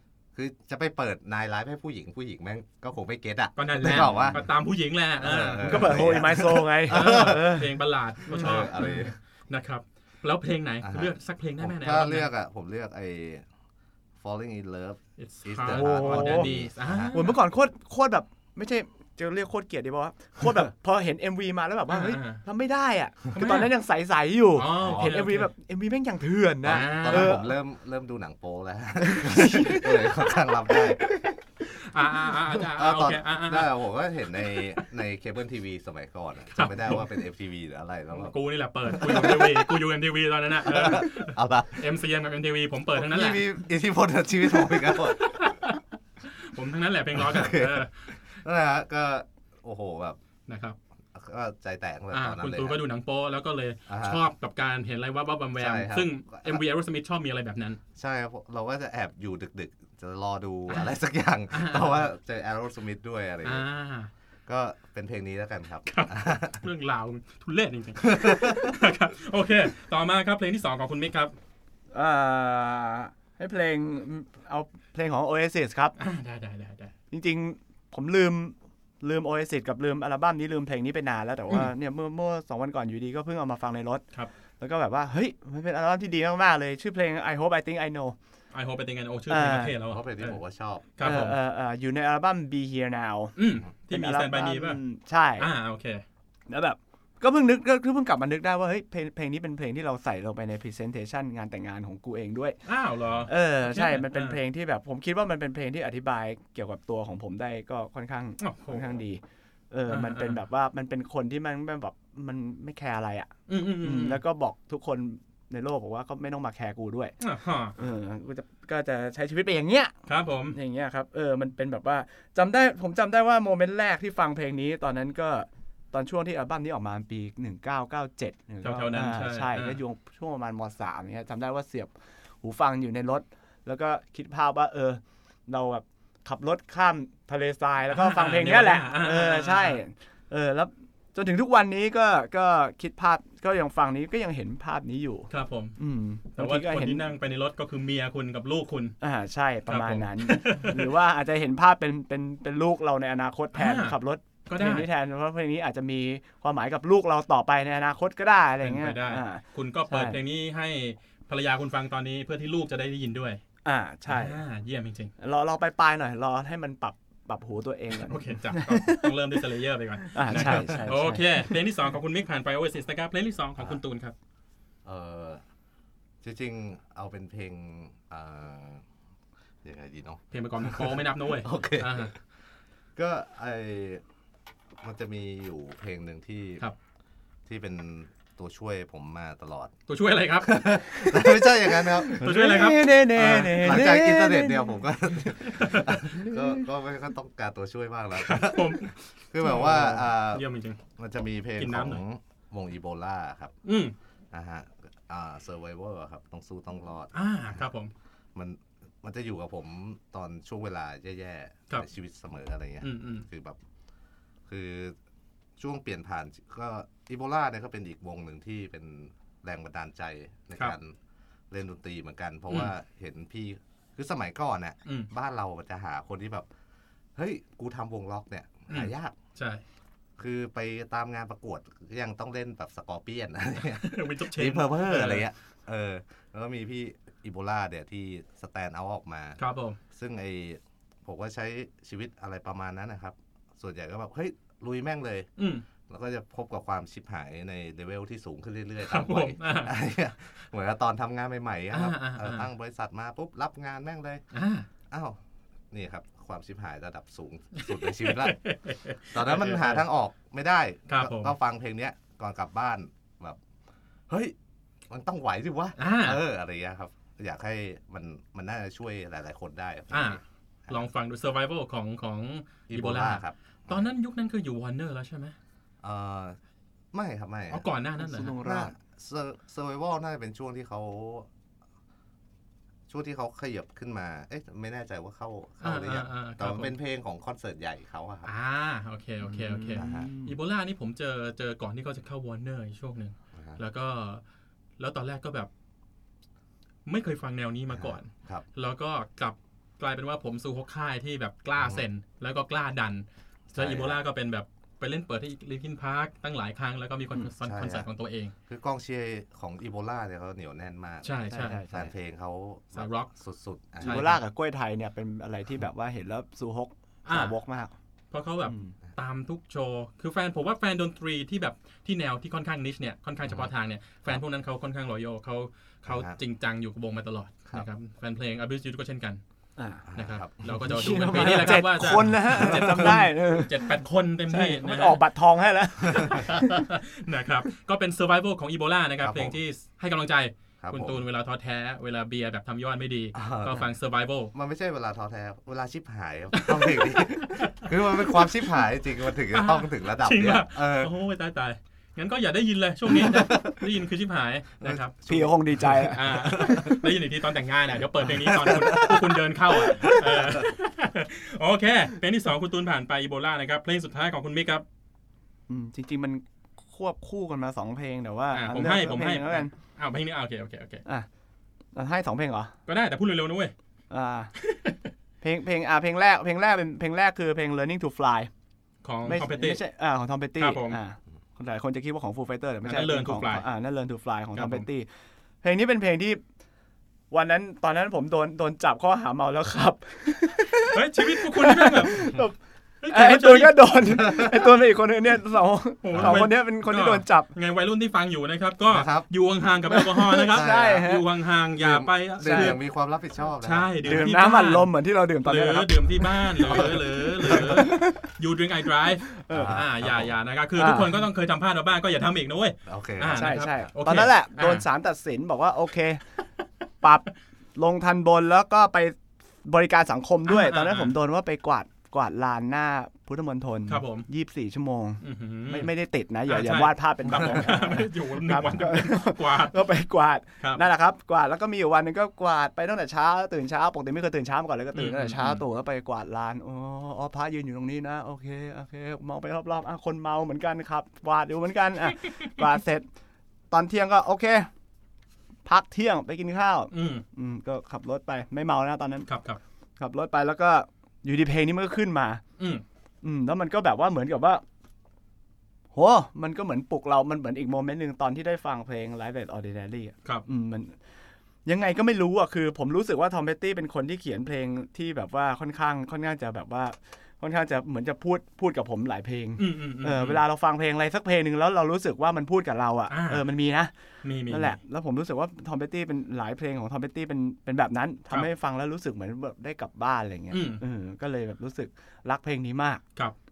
คือจะไปเปิดนายไลฟ์ให้ผู้หญิงผู้หญิงแม่งก็คงไม่เก็ตอ่ะ ก็นั่นแหละ นึกออกปะ ก็ตามผู้หญิงแหละเออ เออ ก็เปิดโฮยไมโซไง เออเพลงบัลลาดก็ช เอ อบ ออะไรอย่างเงี้ย นะครับ แล้วเพลงไหน อ่าฮะ เลือกสักเพลงได้ ผม ไหมไหน ถ้า ลงไหน เลือกอ่ะ ผมเลือกไอ้ falling in love It's is the hard hard on on the the Dandy knees knees อ่า โอ้ยเมื่อก่อนโคตรโคตรแบบ ไม่ใช่จะเรียกโคตรเกลียดดีป่าวะโคตรแบบ พอเห็น MV มาแล้วแบบว่าเฮ้ย อ่า ทำไม่ได้อ่ะคือตอนนั้นยังใสๆอยู่ อ๋อโค เห็น โค MV แบบ MV แม่งอย่างเถื่อนนะ อ่า ตอนนั้นผมเริ่มเริ่มดูหนังโป๊แล้ว เลยค่อนข้างรับได้ อ่าอ่าอ่าอ่า เอ อ่า อ โอ ตอน เคอ่าอ่า นั่นแหละผมก็เห็นในในเคเบิลทีวีสมัยก่อนอะจำไม่ได้ว่าเป็น FTV หรืออะไรแล้วแบบ กูนี่แหละเปิด กูอยู่เอ็มทีวีกูอยู่เอ็มทีวีตอนนั้นนะ เอาละ เอ็มซีเอ็มกับเอ็มทีวีผมเปิดทั้งนั้นแห นี่ ละ มีอิทธิพลต่อชีวิตผมอีกแล้ว ผมทั้งนั้นแหละเพลงร็อกอะเออ นั่นแหละฮะก็โอ้โหแบบ นะครับ ก็ใจแตกตั้งแต่ อ่า ตอนนั้ คุ น ณ เลย ตูนก็ ฮะ ดูหนังโป๊แล้วก็เลย อ่าฮะ ชอบกับการเห็นอะไรว่าว่าบแวม ใช่ครับ ซึ่ง MV Aerosmith ชอบมีอะไรแบบนั้น ใช่ครับเราก็จะแอบอยู่ดึกๆ จะรอดูอะไรสักอย่างเพราะว่าเจอแอโรสมิธด้วยอะไรอย่าง อ่า เงี้ยก็เป็นเพลงนี้แล้วกันครับ เรื่องราวทุเรศจริงๆ นะครับโอเค ต่อมาครับเพลงที่ 2 ของคุณมิกครับ เอ่อให้เพลงเอาเพลงของ Oasis ครับ อ่าได้ได้ได้ได้ จริงๆ ผมลืมลืม Oasis กับลืมอัลบั้มนี้ลืมเพลงนี้ไปนานแล้วแต่ว่าเนี่ยเมื่อเมื่อสองวันก่อนอยู่ดีก็เพิ่งเอามาฟังในรถ ครับ แล้วก็แบบว่า เฮ้ย มันเป็นอัลบั้มที่ดีมาก ๆ เลย ชื่อเพลง I Hope I Think I Know I hope เป็นยังไงโอ้ชื่อเพลงประเทศแล้วอะ เพราะเป็นที่ผมว่าชอบ ครับผม เอ่อเอ่อเอ่ออยู่ในอัลบั้ม Be Here Now อืมที่มี เป็อัล Stand by บั้ Me ป่ะ ใช่ อ่าโอเค แล้วแบบก็เพิ่งนึกก็เพิ่งกลับมานึกได้ว่าเฮ้ยเพลงเพลงนี้เป็นเพลงที่เราใส่ลงไปใน presentation งานแต่งงานของกูเองด้วย อ้าวเหรอ เออใช่ ใช่ไหม มันเป็น อ่า เพลงที่แบบผมคิดว่ามันเป็นเพลงที่อธิบายเกี่ยวกับตัวของผมได้ก็ค่อนข้าง โอ้โห ค่อนข้างดี เออ อ่ามั มันเป็น อ่า แบบว่ามันเป็นคนที่มันแบบมันไม่แคร์อะไรอ่ะ อืมอืมอื อืม ม แล้วก็บอกทุกคนในโลกบอกว่าก็ไม่ต้องมาแคร์กูด้วย อ่าฮะ เออกูจะก็จะใช้ชีวิตไปอย่างเงี้ย ครับผม อย่างเงี้ยครับ เออ มันเป็นแบบว่าจำได้ ผมจำได้ว่าโมเมนต์แรกที่ฟังเพลงนี้ ตอนนั้นก็ตอนช่วงที่อัลบั้มนี้ออกมาปี 1997 แถวๆนั้นใช่ ใช่ อ่า ก็อยู่ช่วงประมาณมสามเนี้ยจำได้ว่าเสียบหูฟังอยู่ในรถ แล้วก็คิดภาพว่า เออ เราแบบขับรถข้ามทะเลทรายแล้วก็ อ่า ฟังเพลงเนี้ยแหละ อ่าอ่าอ่า เออ ใช่ เออ แล้วจนถึงทุกวันนี้ก็ ก็คิดภาพ ก็ยังฟังนี้ก็ยังเห็นภาพนี้อยู่ ครับผม อืม แต่ว่า บงทีก็ คน เห็ ที่นั่งไปในรถก็คือเมียคุณกับลูกคุณ อ่าใช่ประมาณ ครับผม นั้น หรือว่าอาจจะเห็นภาพเป็นเป็นเป็นลูกเราในอนาคตแทน อ่า ขับรถ ก็ เพล ได้ งนี้แทนเพราะเพลงนี้อาจจะมีความหมายกับลูกเราต่อไปในอนาคตก็ได้อะไร เป็น เงี้ ไป ย ได้ อ่า คุณก็เปิด ใช่ เพลงนี้ให้ภรรยาคุณฟังตอนนี้เพื่อที่ลูกจะได้ได้ยินด้วย อ่าใช่ อ่าเยี่ยมจริง รอรอไปปลายๆหน่อยรอให้มันปรับปรับหูตัวเองก่อน ๆโอเคจับต้องเริ่มด้วยเซเลเยอร์ไปก่อน อ่าใช่ใช่ โอ ใช่ เคเพลงที่สองของคุณมิกผ่านไป Oasis นะครับเพลงที่สองของคุณตูนครับ เออจริงๆเอาเป็นเพลงเอ่อยังไงดีเนาะ เพลงประกอบหนังโป๊ไม่นับนะเว้ย โอเค า ก็ไอมันจะมีอยู่เพลงหนึ่งที่ ครับ ที่เป็นตัวช่วยผมมาตลอด ตัวช่วยอะไรครับ ไม่ใช่อย่างนั้นครับ ตัวช่วยอะไรครับ เน่เน่ อ่า เน่ หลังจากอินเทอร์เน็ตเนี่ยผมก็ ก็ก็ไม่ค่อยต้องการตัวช่วยมากแล้ว ผม คือแบบว่าอ่า เยี่ยมจริง มันจะมีเพลง กิน ขอ น้ำ ง หน่อย วงอีโบลาครับ ๆอืม นะฮะอ่าเซอร์ไวเวอร์ครับต้องสู้ต้องรอด อ่าครับผม มันมันจะอยู่กับผมตอนช่วงเวลาแย่ ครั ๆ บ ในชีวิตเสมออะไรเงี้ย อืมอืม คือแบบคือช่วงเปลี่ยนผ่านก็อีโบลาเนี่ยก็เป็นอีกวงหนึ่งที่เป็นแรงบันดาลใจในการเล่นดนตรีเหมือนกัน เพราะว่าเห็นพี่คือสมัยก่อนเนี่ย อืม บ้านเรามันจะหาคนที่แบบ เฮ้ย กูทำวงล็อกเนี่ย อืม หายาก ใช่ คือไปตามงานประกวดยังต้องเล่นแบบสกอร์เปียน อะไรเงี้ย วินจ็อบเช ดีเพอร์เพอร์อะไรเงี้ยเออ แล้วก็มีพี่อีโบลาเนี่ยที่สแตนเอาออกมา ครับผม ซึ่งไอผมก็ใช้ชีวิตอะไรประมาณนั้นนะครับ ส่วนใหญ่ก็แบบเฮ้ยลุยแม่งเลย อืม แล้วก็จะพบกับความชิบหายในเลเวลที่สูงขึ้นเรื่อยๆ ครั ตา บ มวัย ผมอ่า อะไรเงี้ย เหมือนกับตอนทำงานใหม่ๆอะครับ อ่าอ่า เออ อ่า ตั้งบริษัทมาปุ๊บรับงานแม่งเลย อ่า อ้าว นี่ครับ ความชิบหายระดับสูงสุดในชีวิตละ ตอนนั้นมันหาทางออกไม่ได้ ครับผม ก็ฟังเพลงเนี้ยก่อนกลับบ้านแบบ เฮ้ย มันต้องไหวสิวะ อ่า เอออะไรเงี้ยครับ อยากให้มันมันน่าจะช่วยหลาย ๆ คนได้ครับ อ่า ลองฟังดู survival ของของ อี Ebola โบลาครับ ตอนนั้นยุคนั้นคืออยู่ Warner แล้วใช่ไหม เอ่อไม่ครับไม่ อ๋อก่อนหน้านั้นเหรอ สู้ฮะต้องร น่า อด เซอร์เซอร์ไวลน่าจะเป็นช่วงที่เขา ช่วงที่เขาขยับขึ้นมา เอ๊ะไม่แน่ใจว่าเข้าเข้าหรือยัง อ่าๆๆค แต่ รับผมมันเป็นเพลงของคอนเสิร์ตใหญ่เขาอะครับ อ่าโอเคโอเคโอเค อ่าฮะ อีโบลานี่ผมเจอเจอก่อนที่เขาจะเข้า Warner อีกช่วงหนึ่ง นะฮะ แล้วก็แล้วตอนแรกก็แบบ ไม่เคยฟังแนวนี้มาก่อน ครับ แล้วก็กลับกลายเป็นว่าผมสู่ฮกค่ายที่แบบกล้าเซ็น แล้วก็กล้าดัน ใช่ แล้วอีโบลาก็เป็นแบบไปเล่นเปิดที่ลิคินพาร์คตั้งหลายครั้ง แล้วก็มีคอนเสิร์ต ใช่ คอนเสิร์ตของตัวเอง คือกองเชียร์ของอีโบลาเนี่ยเขาเหนียวแน่นมาก ใช่ใช่ ใช่ แฟ ใช่ นเพลงเขา สายร็อก สุดๆอ่ะ ใช่ โบล่ากับกล้วยไทยเนี่ยเป็นอะไรที่แบบว่าเห็นแล้วสูฮก อ่า สาวกมาก เพราะเขาแบบ อืม ตามทุกโชว์ คือแฟนผมว่าแฟนดนตรีที่แบบที่แนวที่ค่อนข้างนิชเนี่ยค่อนข้างเฉพาะทางเนี่ยแฟนพวกนั้นเขาค่อนข้างรอยโยเขาเขาจริงจังอยู่กับวงมาตลอดนะครับแฟนเพลง Abuse You ก็เช่นกัน อ่า นะครับ ครับ เราก็จะดูกันปีนี้แหละครั เจ็ บ ด ว่าจะ คนนะฮะ เจ็ด จำได้เออ เจ็ดแปดคนเต็ม ใช่ ที่ มัน นะ ออกบัตรทองให้แล้ว นะครับก็เป็น survival ของอีโบลานะครับ ครับ เพลง ผม ที่ให้กำลังใจ ครับ คุณ ผม ตูนเวลาท้อแท้ เวลาเบียร์แบบทำยอดไม่ดี อ่า ก็ฟัง survival มันไม่ใช่เวลาท้อแท้ครับเวลาชิบหายครับ ต้องเพลงนี้ คือมันเป็นความชิบหายจริงมันถึงจะต้องถึงระดับ จริง เนี้ ป่ะ ยเออ โอ้โหตายตายงั้นก็อย่าได้ยินเลยช่วงนี้ นะได้ยินคือชิบหายนะครับ พี่ก็คงดีใจแหละ อ่าได้ยินอีกทีตอนแต่งงานอ่ะเดี๋ยวเปิดเพลงนี้ตอนคุณคุณเดินเข้าอ่ะเออโอเคเพลงที่สองคุณตูนผ่านไปอีโบลานะครับเพลงสุดท้ายของคุณมิกครับ อืมจริง ๆ มันควบคู่กันมาสองเพลงแต่ว่า อ่ะ อ่ะ ผม เลือก ให้ผมให้ เพลงแล้วกัน อ้าวเพลงนี้อ่ะโอเคโอเคโอเค เราให้สองเพลงเหรอ ก็ได้แต่พูดเร็วๆนะเว้ย อ่า เพลงเพลงอ่าเพลงแรกเพลงแรกเป็นเพลงแรกคือเพลง learning to fly ของ ไม่ คอมเพต ไม่ใช่อ่าของ Tom Petty ครับผม อ่าคนหลายคนจะคิดว่าของ Foo Fighter แต่ไม่ใช่ อันนั้น Learn to ของ Fly อ่านั่น Learn to Fly ของ ครับ Tom ผม Petty เพลงนี้เป็นเพลงที่ วันนั้นตอนนั้นผมโดนโดนจับข้อหาเมาแล้วครับ เฮ้ยชีวิตพวกคุณนี่แม่งแบบ แบบ เฮ้ย ไอ้ไอ้ตัวก็โดน ไอ้ตัวเป็นอีกคนนึงเนี่ยสอง โอ้โห สอง ทำไม คนเนี้ยเป็นคนที่ ก็ โดนจับ ไงวัยรุ่นที่ฟังอยู่นะครับ ก็ นะครับ อยู่ห่างๆกับแอลกอฮอล์นะครับ ใช่ ฮะ อยู่ห่างๆอย่าไป เดื่มอย่างมีความรับผิดชอบนะ ใช่ดื่ ดื่ ม ม ที่ น้ำอัดล บ้า มเหมือนที่เราดื่มตอน หรื นี้ อ นะครับ ดื่มที่บ้านหรือหรือห รือยูดื่มไอดราย เอออ่ อ่าอย่าอย่านะครับคือ อ่า ทุกคนก็ต้องเคยทำพลาดมาบ้างก็อย่าทำอีกนะเว้ย โอเค อ่า ใช่ นะครับ ใช่ โอเค ตอนนั้นแหละ อ่า โดนศาลตัดสินบอกว่าโอเค ปรับลงทันบนแล้วก็ไปบริการสังคมด้วย ตอนนั้นผมโดนว่าไปกวาดกวาดลานหน้าพุทธมณฑล ครับผม ยี่สิบสี่ชั่วโมง อื้อหือ ไม่ไม่ได้ติดนะ อย่า อ่า อย่า ใช่ วาดภาพเป็คนแบ รับผม บ ไม่ได้อยู่หนึ่งวันเต็มๆกว่า ก็ไปกวาด ครับ นั่นแหละครับ กวาดแล้วก็มีอยู่วันหนึ่งก็กวาดไปตั้งแต่เช้า ตื่นเช้าปกติไม่เคยตื่นเช้ามาก่อนเลยก็ตื่น อืม ตั้งแต่เช้า อืม ตู่ก็ไปกวาดลานอ๋ออ๋อพระยืนอยู่ตรงนี้นะโอเคโอเค มองไปรอบๆอ่ะคนเมาเหมือนกันครับกวาดอยู่เหมือนกันอ่ะ กวาดเสร็จ ตอนเที่ยงก็โอเค พักเที่ยงไปกินข้าว อืม อืมก็ขับรถไปไม่เมานะตอนนั้น ครับครับ ขับรถไปแล้วก็อยู่ดีเพลงนี้มันก็ขึ้นมา อืม อืมแล้วมันก็แบบว่าเหมือนกับว่า โห มันก็เหมือนปลุกเรา มันเหมือนอีกโมเมนต์หนึ่งตอนที่ได้ฟังเพลง Live at Ordinary อ่ะ ครับ อืมมัน ยังไงก็ไม่รู้อ่ะ คือ ผมรู้สึกว่าทอมเ e ตตี้เป็นคนที่เขียนเพลงที่แบบว่าค่อนข้าง ค่อนข้างจะแบบว่า ค่อนข้างจะเหมือนจะพูด พูดกับผมหลายเพลง อืมอืมม เออ เวลาเราฟังเพลงอะไรสักเพลงหนึ่งแล้วเรารู้สึกว่ามันพูดกับเราอ่ะ อ่า เออ มันมีนะ มีมี นั่นแหละ แล้วผมรู้สึกว่าทอมเ e ตตี้เป็นหลายเพลงของทอมเ e ตตี้เป็นเป็นแบบนั้น ค ทำ รับ ให้ฟังแล้วรู้สึกเหมือนแบบได้กลับบ้านอะไรเงี้ย อืม เออก็เลยแบบรู้สึกรักเพลงนี้มาก ครับ